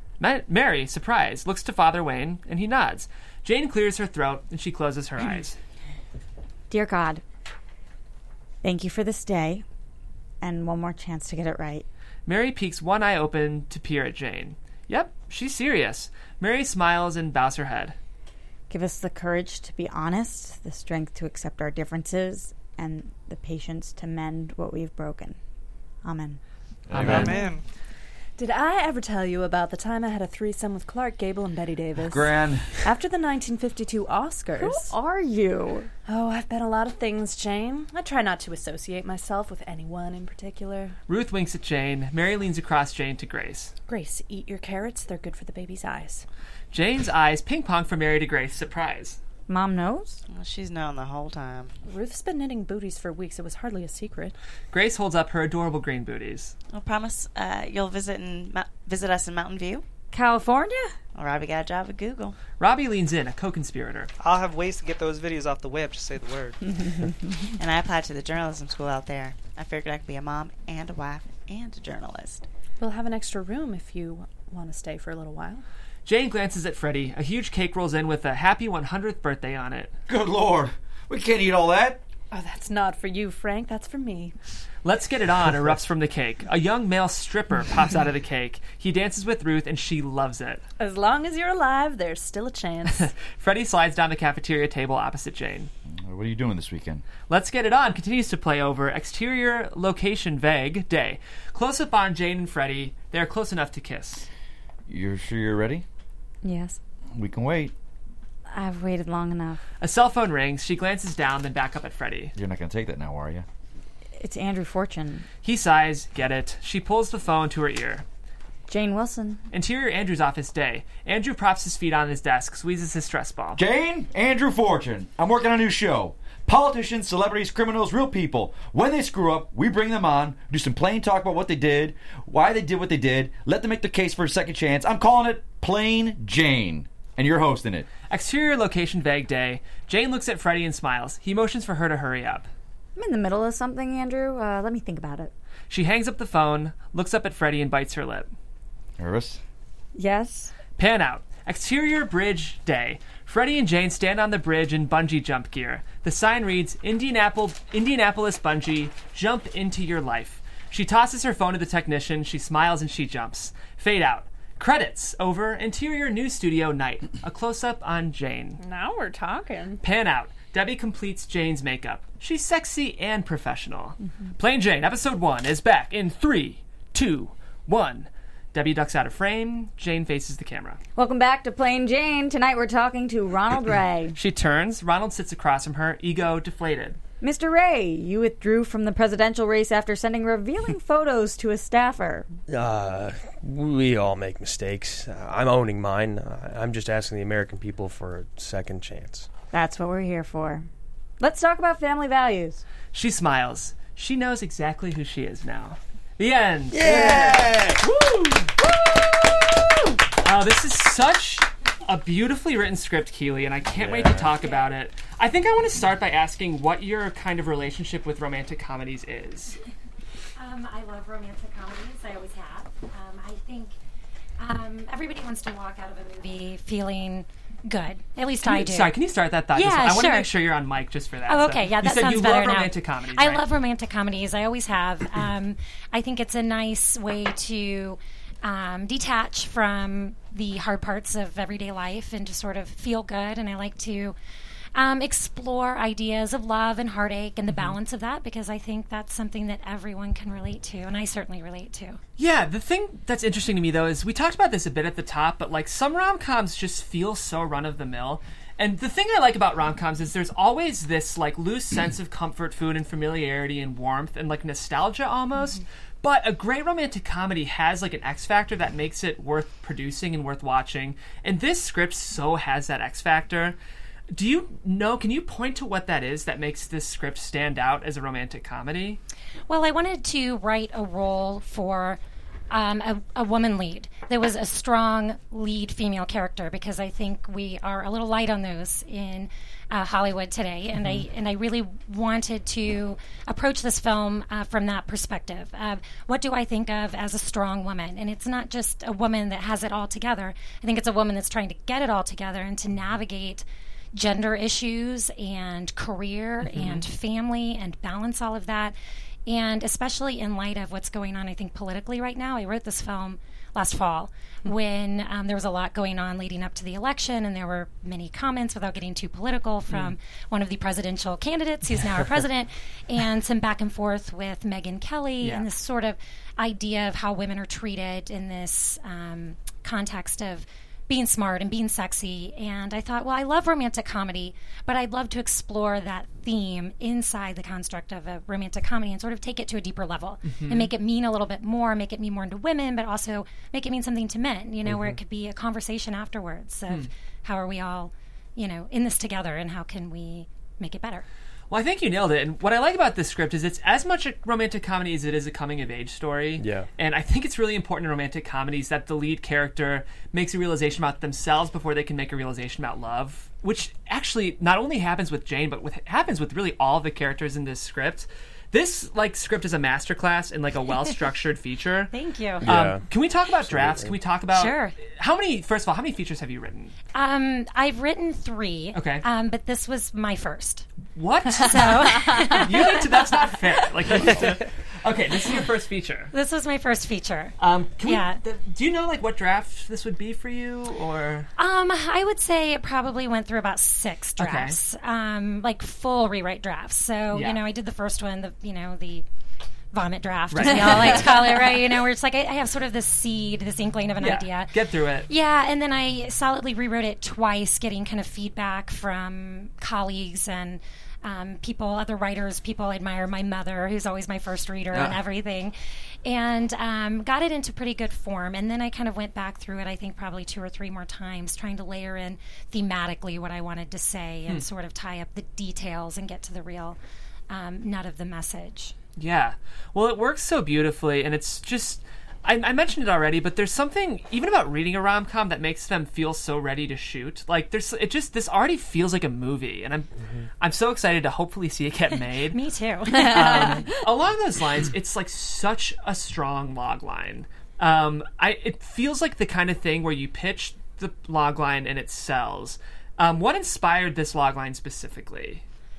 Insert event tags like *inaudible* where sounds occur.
Ma- Mary, surprised, looks to Father Wayne and he nods. Jane clears her throat and she closes her *clears throat* eyes. Dear God, thank you for this day and one more chance to get it right. Mary peeks one eye open to peer at Jane. Yep, she's serious. Mary smiles and bows her head. Give us the courage to be honest, the strength to accept our differences, and the patience to mend what we've broken. Amen. Amen. Did I ever tell you about the time I had a threesome with Clark Gable and Betty Davis? Gran, After the 1952 Oscars. are you? Oh, I've been a lot of things, Jane. I try not to associate myself with anyone in particular. Ruth winks at Jane. Mary leans across Jane to Grace. Grace, eat your carrots. They're good for the baby's eyes. Jane's eyes ping pong from Mary to Grace, surprise. Mom knows? Well, she's known the whole time. Ruth's been knitting booties for weeks. It was hardly a secret. Grace holds up her adorable green booties. I promise uh, you'll visit in, Mo- visit us in Mountain View. California? Well, Robbie got a job at Google. Robbie leans in, a co-conspirator. I'll have ways to get those videos off the web. Just say the word. *laughs* and I applied to the journalism school out there. I figured I could be a mom and a wife and a journalist. We'll have an extra room if you want to stay for a little while. Jane glances at Freddy. A huge cake rolls in with a happy 100th birthday on it. Good lord. We can't eat all that. Oh, that's not for you, Frank. That's for me. Let's get it on erupts from the cake. A young male stripper pops out of the cake. He dances with Ruth and she loves it. As long as you're alive, there's still a chance. Freddy slides down the cafeteria table opposite Jane. What are you doing this weekend? Let's Get It On continues to play over exterior location vague day. Close up on Jane and Freddy. They are close enough to kiss. You're sure you're ready? Yes. We can wait. I've waited long enough. A cell phone rings. She glances down, then back up at Freddy. You're not going to take that now, are you? It's Andrew Fortune. He sighs, get it. She pulls the phone to her ear. Jane Wilson. Interior Andrew's office day. Andrew props his feet on his desk, squeezes his stress ball. Jane, Andrew Fortune. I'm working on a new show. Politicians, celebrities, criminals, real people. When they screw up, we bring them on, do some plain talk about what they did, why they did what they did, let them make their case for a second chance. I'm calling it Plain Jane, and you're hosting it. Exterior location vague day. Jane looks at Freddy and smiles. He motions for her to hurry up. I'm in the middle of something, Andrew. Uh, let me think about it. She hangs up the phone, looks up at Freddy, and bites her lip. Nervous? Yes? Pan out. Exterior bridge day. Freddy and Jane stand on the bridge in bungee jump gear. The sign reads Indianapolis, Indianapolis Bungee, jump into your life. She tosses her phone to the technician, she smiles and she jumps. Fade out. Credits over interior news studio night. A close up on Jane. now we're talking. Pan out. Debbie completes Jane's makeup. She's sexy and professional. Mm-hmm. Plain Jane, episode one, is back in three, two, one. Debbie ducks out of frame. Jane faces the camera. Welcome back to Plain Jane. Tonight we're talking *clears throat* to Ronald Ray. She turns. Ronald sits across from her, ego deflated. Mr. Ray, you withdrew from the presidential race after sending *laughs* revealing photos to a staffer. Uh, we all make mistakes. Uh, I'm owning mine. Uh, I'm just asking the American people for a second chance. That's what we're here for. Let's talk about family values. She smiles. She knows exactly who she is now. The end. Woo! Uh, this is such a beautifully written script, Keely, and I can't wait to talk about it. I think I want to start by asking what your kind of relationship with romantic comedies is. Um, I love romantic comedies. I always have. Um, I think um, everybody wants to walk out of a movie feeling good. At least Can I you- do. Sorry, can you start that thought? Yeah, just, I want to sure. make sure you're on mic just for that. Oh, so- okay. Yeah, that you said sounds you better love now. romantic comedies. I right? love romantic comedies. I always have. *clears throat* Um, I think it's a nice way to um, detach from the hard parts of everyday life and just sort of feel good. And I like to um, explore ideas of love and heartache Mm-hmm. and the balance of that because I think that's something that everyone can relate to, and I certainly relate to. Yeah, the thing that's interesting to me though is we talked about this a bit at the top, but like some rom coms just feel so run of the mill. And the thing I like about rom coms is there's always this like loose sense of comfort food and familiarity and warmth and like nostalgia almost. But a great romantic comedy has like an X factor that makes it worth producing and worth watching. And this script so has that X factor. Do you know? Can you point to what that is that makes this script stand out as a romantic comedy? Well, I wanted to write a role for um, a, a woman lead. There was a strong lead female character because I think we are a little light on those in uh, Hollywood today, and I and I really wanted to approach this film uh, from that perspective. Uh, what do I think of as a strong woman? And it's not just a woman that has it all together. I think it's a woman that's trying to get it all together and to navigate gender issues and career and family and balance all of that. And especially in light of what's going on, I think politically right now, I wrote this film last fall when um, there was a lot going on leading up to the election, and there were many comments without getting too political from one of the presidential candidates who's now our president, and some back and forth with Megan Kelly Yeah. and this sort of idea of how women are treated in this um, context of being smart and being sexy. And I thought, well, I love romantic comedy, but I'd love to explore that theme inside the construct of a romantic comedy and sort of take it to a deeper level Mm-hmm. and make it mean a little bit more, make it mean more to women, but also make it mean something to men, you know, where Mm-hmm. it could be a conversation Hmm. afterwards of how are we all, you know, in this together and how can we make it better. Well, Well, I think you nailed it. And what I like about this script is it's as much a romantic comedy as it is a coming of age story. Yeah. And I think it's really important in romantic comedies that the lead character makes a realization about themselves before they can make a realization about love, which actually not only happens with Jane, but with, happens with really all the characters in this script. This like script is a masterclass in like a well *laughs* structured feature. Thank you. Um, can we talk about drafts? Can we talk about Sure. How many? First of all, how many features have you *laughs* written? Um, I've written three. Okay. Um, but this was my first. What? *laughs* So *laughs* you need to. That's not fair. Like, you need *laughs* to- okay, this is your first feature. this was my first feature. Um, can Yeah. we, th- do you know like what draft this would be for you, or Um, I would say it probably went through about six drafts, um, like full rewrite drafts. So Yeah. you know, I did the first one, the you know the vomit draft, Right. as we all like to call *laughs* it, right? You know, where it's like I, I have sort of this seed, this inkling of an yeah, idea. get through it? Yeah, and then I solidly rewrote it twice, getting kind of feedback from colleagues and um, people, other writers, people I admire. My mother, who's always my first reader and Ah. everything, and um, got it into pretty good form. And then I kind of went back through it. I think probably two or three more times, trying to layer in thematically what I wanted to say and sort of tie up the details and get to the real um, nut of the message. Yeah. Well, it works so beautifully, and it's just. I, I mentioned it already, but there's something even about reading a rom com that makes them feel so ready to shoot. Like there's, it just this already feels like a movie, and I'm, I'm so excited to hopefully see it *laughs* get made. Mm-hmm. Me too. um, along those lines, it's like such a strong log line. Um, I it feels like the kind of thing where you pitch the log line and it sells. Um, what inspired this log line specifically?